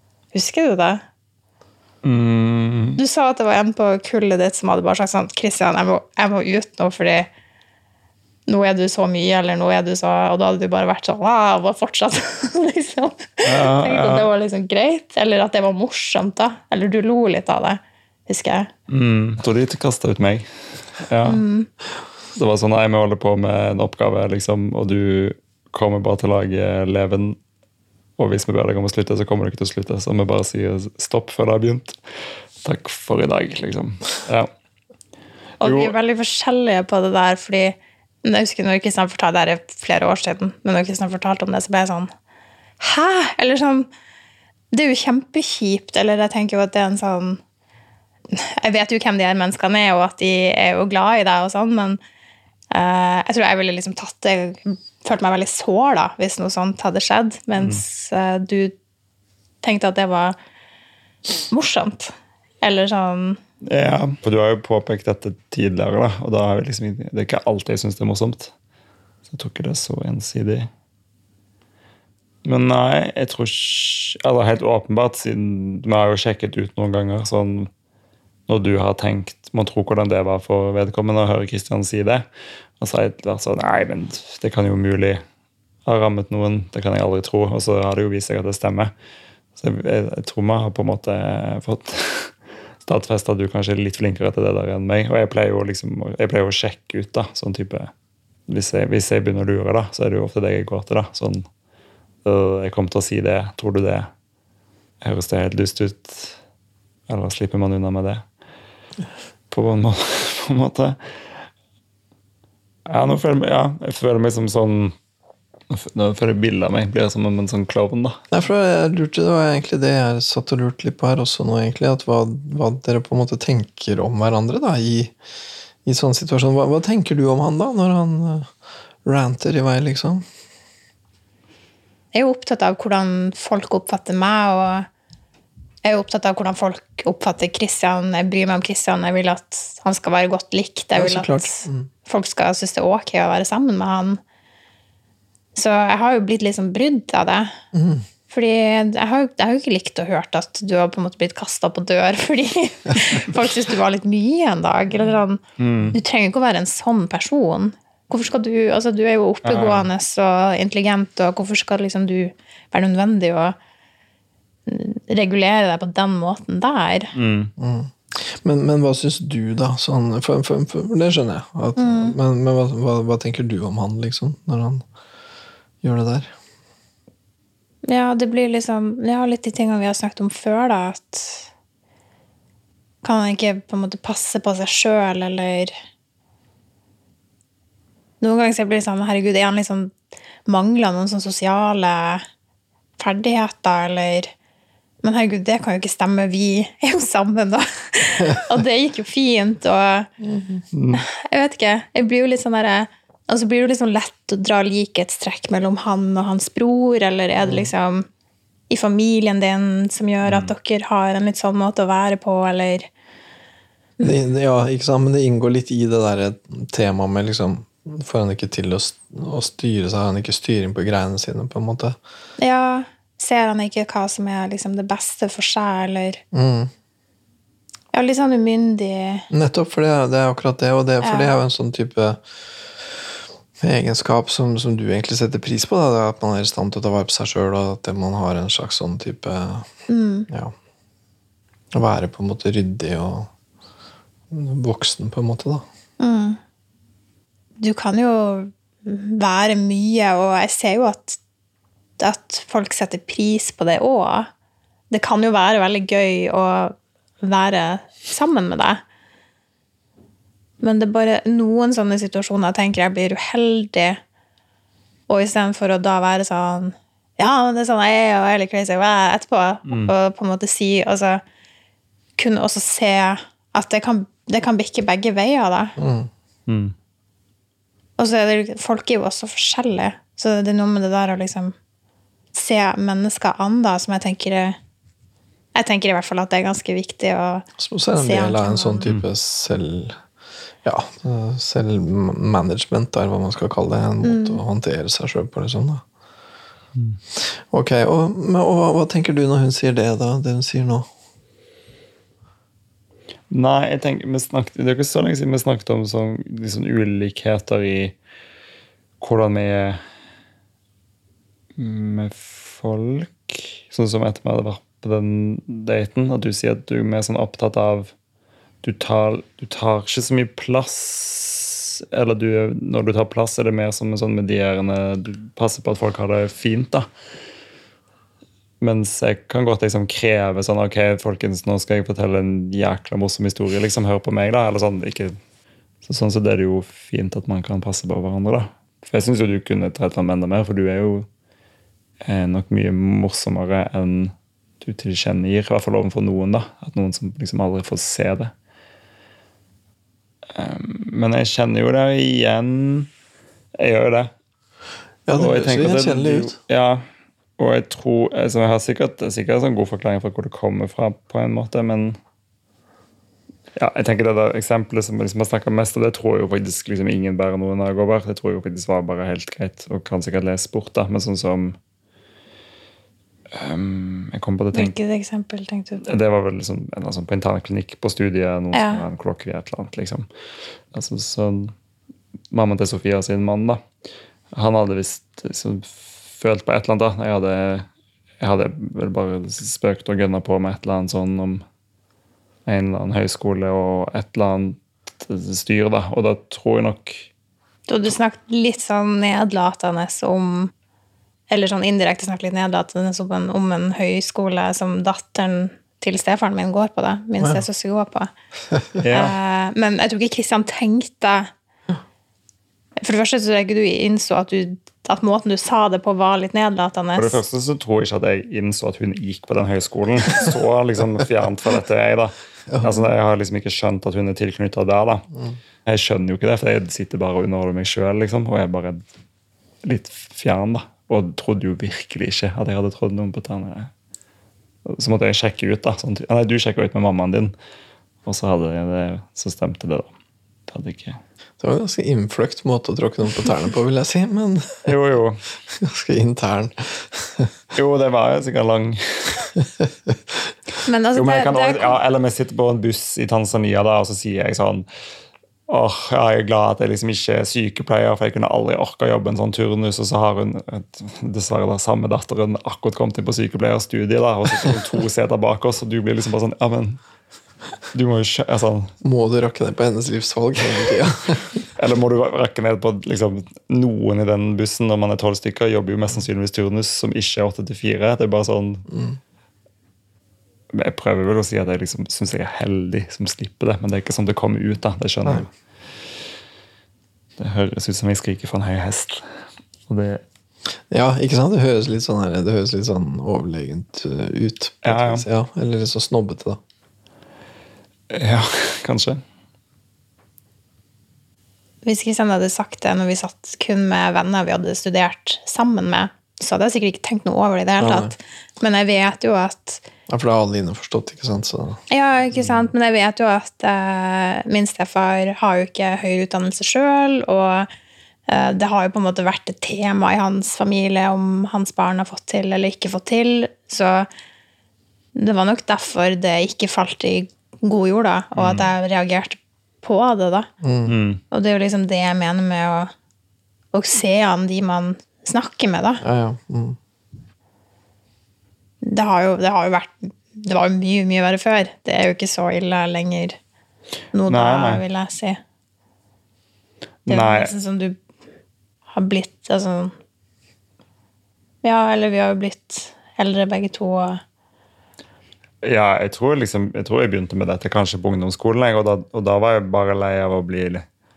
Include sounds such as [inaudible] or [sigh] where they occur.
Husker du det? Mm. Du sa at det var en på kullet ditt som hadde bare sagt sånn Kristian, jeg, må- jeg må ut nå fordi nå er du så mye, eller nå er du så Og da hadde du bare vært sånn wow, og fortsatt [laughs] liksom. Ja, Tenkte at det var liksom greit, eller at det var morsomt, da. Eller du lo litt av det, husker jeg. Mm. Tror de kasta ut meg. Ja. Det var sånn Nei, vi holder på med en oppgave, liksom, og du kommer bare til å lage leven. Og hvis vi ber deg om å slutte, så kommer ikke til å slutte. Så vi bare sier stopp før det har begynt. Takk for i dag, liksom. Ja. Og vi er veldig forskjellige på det der, fordi jeg husker når Kristian fortalte det her er flere år siden, men når Kristian fortalte om det, så ble jeg sånn Hæ?! Eller sånn Det er jo kjempekjipt, eller jeg tenker jo at det er en sånn Jeg vet jo hvem de her menneskene er, og at de er jo glad i deg og sånn, men eh, jeg tror jeg ville liksom tatt det Følt meg veldig sår da, hvis noe sånt hadde skjedd, mens uh, du tenkte at det var morsomt. Eller sånn ja, for du har jo påpekt dette tidligere, da, og da er det liksom, det er ikke alltid jeg syns det er morsomt. Så jeg tror ikke det er så ensidig. Men nei, jeg tror ikke Eller helt åpenbart, siden vi har jo sjekket ut noen ganger sånn Når du har tenkt Man tror hvordan det var for vedkommende å høre Kristian si det. Og så har jeg vært sånn Nei, men det kan jo umulig ha rammet noen. Det kan jeg aldri tro. Og så har det jo vist seg at det stemmer. Så jeg, jeg, jeg tror vi har på en måte fått [laughs] stadfesta at du kanskje er litt flinkere til det der enn meg. Og jeg pleier jo liksom, jeg pleier jo å sjekke ut, da, sånn type hvis jeg, hvis jeg begynner å lure, da, så er det jo ofte det jeg går til. da, sånn «Øh, Jeg kommer til å si det. Tror du det? Høres det helt lyst ut? Eller slipper man unna med det? På en, måte. [laughs] på en måte. Ja, nå føler jeg, meg- ja, jeg føler meg som sånn Nå føler jeg bildet av meg blir som en, sånn klovn, da. Nei, for jeg lurte, Det var egentlig det jeg satt og lurte litt på her også nå, egentlig. At hva, hva dere på en måte tenker om hverandre da, i, i sånn situasjon. Hva, hva tenker du om han da, når han uh, ranter i vei, liksom? Jeg er jo opptatt av hvordan folk oppfatter meg, og jeg er opptatt av hvordan folk oppfatter Kristian. Jeg bryr meg om Kristian. Jeg vil at han skal være godt likt. Jeg vil at. Mm. folk skal synes det er ok å være sammen med han. Så jeg har jo blitt liksom brydd av det. Mm. Fordi jeg har, jeg har jo ikke likt å hørt at du har på en måte blitt kasta på dør fordi [laughs] folk syns du var litt mye en dag. Eller sånn. Du trenger ikke å være en sånn person. Hvorfor skal Du altså du er jo oppegående og intelligent, og hvorfor skal liksom du være nødvendig mm, regulere deg på den måten der? Men, men hva syns du, da? Sånn, for, for, for, det skjønner jeg. At, Men, men hva, hva, hva tenker du om han, liksom, når han gjør det der? Ja, det blir liksom Ja, litt de tingene vi har snakket om før, da. At kan han ikke på en måte passe på seg sjøl, eller Noen ganger så blir det sånn Herregud, er han liksom Mangler noen sånne sosiale ferdigheter, eller Men herregud, det kan jo ikke stemme. Vi er jo sammen, da. [laughs] og det gikk jo fint, og Jeg vet ikke. Jeg blir jo litt sånn derre Altså blir det jo liksom lett å dra likhetstrekk mellom han og hans bror, eller er det liksom i familien din som gjør at dere har en litt sånn måte å være på, eller Det, ja, ikke sant? Men det inngår litt i det der temaet med liksom Får han ikke til å, styre, seg, har han ikke styring på greiene sine, på en måte. Ja, ser han ikke hva som er liksom det beste for seg, eller Mm. Ja, litt sånn umyndig Nettopp, for det, det er akkurat det. Og det, for Ja. det er jo en sånn type egenskap som, som du egentlig setter pris på. Da, det at man er i stand til å ta vare på seg sjøl, og at man har en slags sånn type Ja. Å være på en måte ryddig og voksen, på en måte, da. Du kan jo være mye, og jeg ser jo at, at folk setter pris på det òg. Det kan jo være veldig gøy å være sammen med deg. Men det er bare noen sånne situasjoner jeg tenker jeg blir uheldig. Og istedenfor å da være sånn Ja, men det er sånn jeg er, og jeg er litt crazy og jeg er etterpå, og på en måte si Altså kunne også se at det kan, det kan bikke begge veier, da. Og så er det, folk er jo også forskjellige, så det er noe med det der å liksom se mennesker an, da, som jeg tenker er Jeg tenker i hvert fall at det er ganske viktig å Så er det se en del av en sånn type selv... Ja, selvmanagement, er hva man skal kalle det. En måte å håndtere seg sjøl på, liksom. da. Ok, og, men, og hva, tenker du når hun sier det, da? Det hun sier nå? Nei, jeg tenker, vi snakket, Det er ikke så lenge siden vi snakket om sånn, sånn ulikheter i hvordan vi er med folk. Sånn som etter vi hadde vært på den daten, at du sier at du er mer sånn opptatt av Du tar, du tar ikke så mye plass. Eller du, når du tar plass, er det mer som en sånn medierende Du passer på at folk har det fint, da. Mens jeg kan godt liksom kreve sånn Ok, folkens, nå skal jeg fortelle en jækla morsom historie. liksom, Hør på meg, da. eller sånn, ikke, så, Sånn så er det jo fint at man kan passe på hverandre, da. For jeg syns jo du kunne trett fram enda mer, for du er jo eh, nok mye morsommere enn du tilkjennegir. I hvert fall overfor noen, da. At noen som liksom aldri får se det. Um, men jeg kjenner jo det igjen. Jeg gjør jo det. Ja, det høres gjenkjennelig ut. Ja, og jeg tror altså Jeg har sikkert, sikkert en god forklaring for hvor det kommer fra, på en måte, men ja, jeg tenker det der eksempelet som liksom har snakket mest om, det tror jeg jo faktisk liksom ingen bærer noen av over. Det tror jeg jo faktisk var bare helt greit, og kan sikkert lese bort, da. Men sånn som um, Jeg kom på det tenk, Hvilket eksempel tenkte du på? Det var vel liksom, en altså, på internklinikk på studiet, noen Ja. som har en i et eller annet, liksom. Altså, så Mammaen til Sofia sin mann, da. Han hadde visst liksom, følt på et eller annet. da. Jeg hadde, jeg hadde vel bare spøkt og gønna på med et eller annet sånn om en eller annen høyskole og et eller annet styr, da. Og da tror jeg nok Da du snakket litt sånn nedlatende om Eller sånn indirekte snakket litt nedlatende som en, om en høyskole som datteren til stefaren min går på, det. Min stesøster går på. [laughs] ja, uh, men jeg tror ikke Kristian tenkte For det første så tror jeg ikke du innså at, du, at måten du sa det på, var litt nedlatende. For det første så tror jeg ikke at jeg innså at hun gikk på den høyskolen. [laughs] Så liksom fjernt fra dette er jeg, da. Altså, jeg har liksom ikke skjønt at hun er tilknytta der, da. Jeg skjønner jo ikke det, for jeg sitter bare og underholder meg sjøl, liksom. Og jeg er bare litt fjern, da. Og trodde jo virkelig ikke at jeg hadde trodd noen på tærne. Så måtte jeg sjekke ut. da. Sånn, nei, du sjekka ut med mammaen din, og så, hadde jeg det, så stemte det, da. Det hadde ikke Det var en ganske innfløkt måte å tråkke noen på tærne på, vil jeg si, men [laughs] Jo, jo. [laughs] ganske intern. Jo, det var jo sikkert lang Men altså, Jo, men jeg det, kan det, også, ja, Eller vi sitter på en buss i Tanzania, da, og så sier jeg sånn Åh, oh, jeg er glad at jeg liksom ikke er sykepleier, for jeg kunne aldri orka å jobbe en sånn turnus. Og så har hun dessverre da, samme datteren akkurat kommet inn på sykepleierstudiet, da, og så står hun to seter bak oss, og du blir liksom bare sånn Ja, men du må jo Sånn, Må du rakke ned på hennes livsvalg [laughs] eller må du rakke ned på liksom, noen i den bussen når man er tolv stykker? Jobber jo mest sannsynligvis turnus som ikke er åtte til fire. Det er bare sånn Men Jeg prøver vel å si at jeg liksom syns jeg er heldig som slipper det, men det er ikke sånn det kommer ut. da, Det skjønner jeg. Det høres ut som jeg skriker for en høy hest. Og det Ja, ikke sant? Det høres litt sånn, her, det høres litt sånn overlegent uh, ut. Ja, ja. ja. Eller litt så snobbete, da. Ja, [laughs] kanskje. Hvis Kristian hadde sagt det når vi satt kun med venner vi hadde studert sammen med, så hadde jeg sikkert ikke tenkt noe over det i det hele tatt. Men jeg vet jo at Ja, For da har alle innforstått, ikke sant? Så Ja, ikke sant? Men jeg vet jo at eh, min stefar har jo ikke høyere utdannelse sjøl, og eh, det har jo på en måte vært et tema i hans familie om hans barn har fått til eller ikke fått til. Så det var nok derfor det ikke falt i god jord, da, og at jeg reagerte på det, da. Mm. Og det er jo liksom det jeg mener med å, å se an de man snakker med, da. ja, ja. Mm. Det har jo, det har jo vært Det var jo mye, mye verre før. Det er jo ikke så ille lenger nå, Nei, da, nei. vil jeg si. Det er jo nesten som du har blitt altså, Ja, eller vi har jo blitt eldre begge to. Og, Ja, jeg tror, liksom, jeg tror jeg begynte med dette kanskje på ungdomsskolen, og, da, og da var jeg bare lei av å bli